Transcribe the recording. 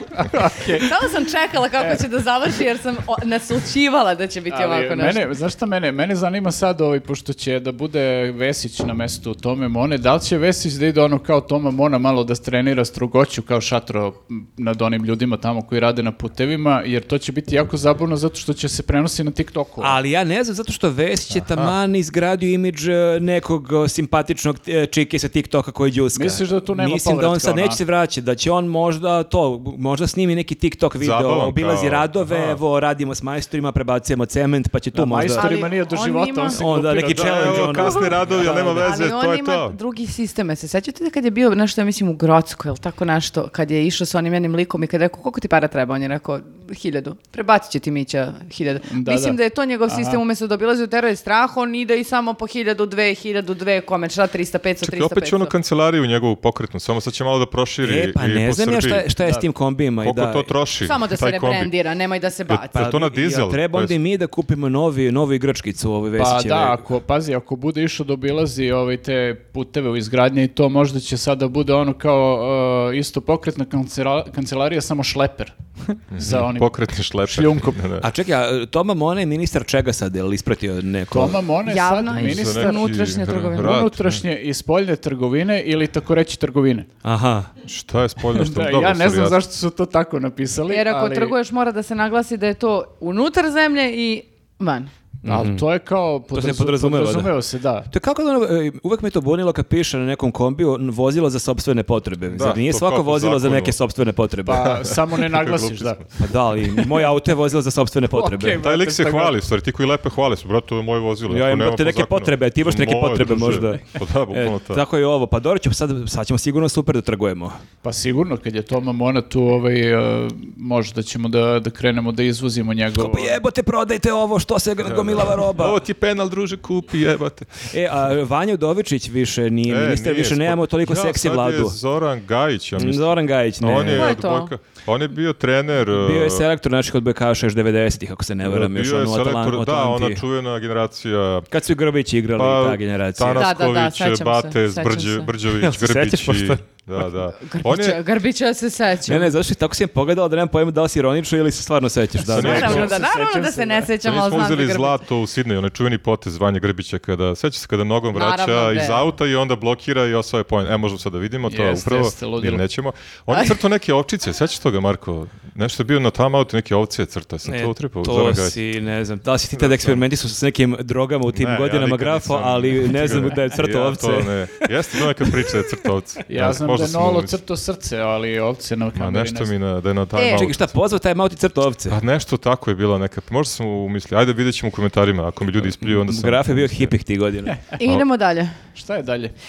Samo sam čekala kako će da završi jer sam o- naslućivala da će biti ovako nešto. mene, znaš šta mene, mene zanima sad, ovaj, pošto će da bude Vesić na mestu Tome Mone, da li će Vesić da ide ono kao Toma Mona malo da strenira strugoću kao šatro m, nad onim ljudima tamo koji rade na putevima, jer to će biti jako zabavno zato što će se prenosi na TikToku. Ali ja ne znam, zato što Vesić je taman izgradio imidž e, nekog e, simpatičnog e, čike sa TikToka koji džuska. Misliš da tu nema Mislim da on povratka, sad ona? neće se vraćati, da će on možda to, možda snimi neki TikTok video, Zabavan obilazi kao, radove, aha. evo radimo s majstorima, prebacujemo cement, pa će tu Da, možda... majstori- majstorima Ali nije do on života, ima- on se On, da, kopira, neki da. challenge, Evo, ono. kasni radovi, a nema veze, Ali on to je ima to. drugi sisteme. Se sećate da kad je bio nešto, ja mislim, u Grocku, ili tako nešto, kad je išao sa onim jednim likom i kad je rekao, koliko ti para treba? On je rekao, hiljadu. Prebacit će ti Mića hiljadu. Da, mislim da. da. je to njegov sistem, umjesto da obilazi u teror i strah, on ide i samo po hiljadu, dve, hiljadu, dve, kome, šta, 300, 500, 300, Čekaj, opet će ono 500. kancelariju njegovu pokretnu, samo sad će malo da proširi E, pa i ne po znam ja šta, Srbiji. je- šta je s tim kombijima. i Koliko da, to troši, Samo da se taj kombi? rebrandira, nemoj da se baci. Pa- Jel to na jel dizel? Treba To onda i jest- mi da kupimo novi, novu igračkicu u ovoj Pa Vesićevoj. da, ako, pazi, ako bude išao da obilazi ovaj, te puteve u izgradnje i to možda će sada bude ono kao uh, isto pokretna kancela- kancelarija, samo šleper Mhm. za onim Pokretni šleper. šljunkom. Da, da. A čekaj, a, Toma Mona je ministar čega sad, je li ispratio neko? Toma Mone je sad Javno i Za ministar neki unutrašnje trgovine. rat. unutrašnje i spoljne trgovine ili tako reći trgovine. Aha. Šta je spoljno Pa što Da, dobro, ja ne sorry, znam ja- zašto su to tako napisali. Jer ako ali, trguješ mora da se naglasi da je to unutar zemlje i van. Mhm. Ali to je kao se podrazu- podrazumeva, da. podrazumeva se, da. To je kako da ono, e, uvek me to bunilo kad piše na nekom kombiju n- vozilo za sobstvene potrebe. Da, Zar nije to svako kao po vozilo za zakonu. neke sobstvene potrebe? Pa samo ne naglasiš, da. Pa da, ali moj auto je vozilo za sobstvene potrebe. Okej, Taj lik se Tako- hvali, u stvari ti koji lepe hvale su, brate, ovo je moje vozilo. Ja to imam, nema brate, po neke zakonu. potrebe, a ti imaš neke Moje, potrebe, druže. možda. Pa da, E, bukvalno to. tako je i ovo. Pa dobro ćemo sad, sad ćemo sigurno super da trgujemo. Pa sigurno, kad je Toma Mona tu, ovaj, e, možda ćemo da, da krenemo da izvozimo njegovo... Pa jebote, prodajte ovo, što se gomilava roba. Ovo ti je penal, druže, kupi, jebate. E, a Vanja Udovičić više nije E, ministar, nije, više spod- nemamo toliko ja, seksi sad je vladu. Mm, Zoran Gajić, ja mislim. Zoran Gajić, ne. On je, Ko je od to? Bojka- on je bio trener... Bio je uh, selektor naših odbojkaša još 90-ih, ako se ne varam, još bio je ono selektor- Atalan, Da, ona Atalanti. čuvena generacija... Kad su i Grbić igrali, Pa, ta generacija. Tanasković, Da, da, da, sećam se, Bate, sećam Brđe- se. Jel Brđević, se Grbić sećaš i... pošto- Da, da. On Grbića, je, Grbića se sećam. Ne, ne, zašto tako si je pogledala da nemam pojma da li si ironično ili se stvarno sećaš. Da, Sa da. nekim. Naravno da, se naravno sećam da se, se ne da. sećam, Mi ali smo znam da uzeli Grbić. zlato u Sidneju, onaj čuveni potez Vanja Grbića kada, seća se kada nogom vraća Naravno, bre. iz auta i onda blokira i osvaja poen. E, možemo sad da vidimo to Jeste, upravo, jeste, ludilo. ili nećemo. On je crtao neke ovčice, sećaš toga Marko? Nešto je bio na tam autu, neke ovce je crtao, sam E, to utripao. to Zoran Gajić. si, ne znam, da li si ti tada eksperimentisao sa nekim drogama u tim Ne, ja godinama nikad grafo, nisam- ali ne znam da je Ja crto to ovce. ne. Jeste, to neka priča da je crtao ovce. Ja znam da možda je sam Nolo umislio. crto srce, ali ovce na Ma kameri ne nešto znam. mi na, da je na time E, outu. Čekaj, šta, pozvao taj mauti crto ovce? Pa nešto tako je bila neka. pa Možda sam umislio. Ajde vidjet ćemo u komentarima. Ako mi ljudi ispljuju, onda sam... Graf je bio hipih tih godina. I idemo dalje. Šta je dalje?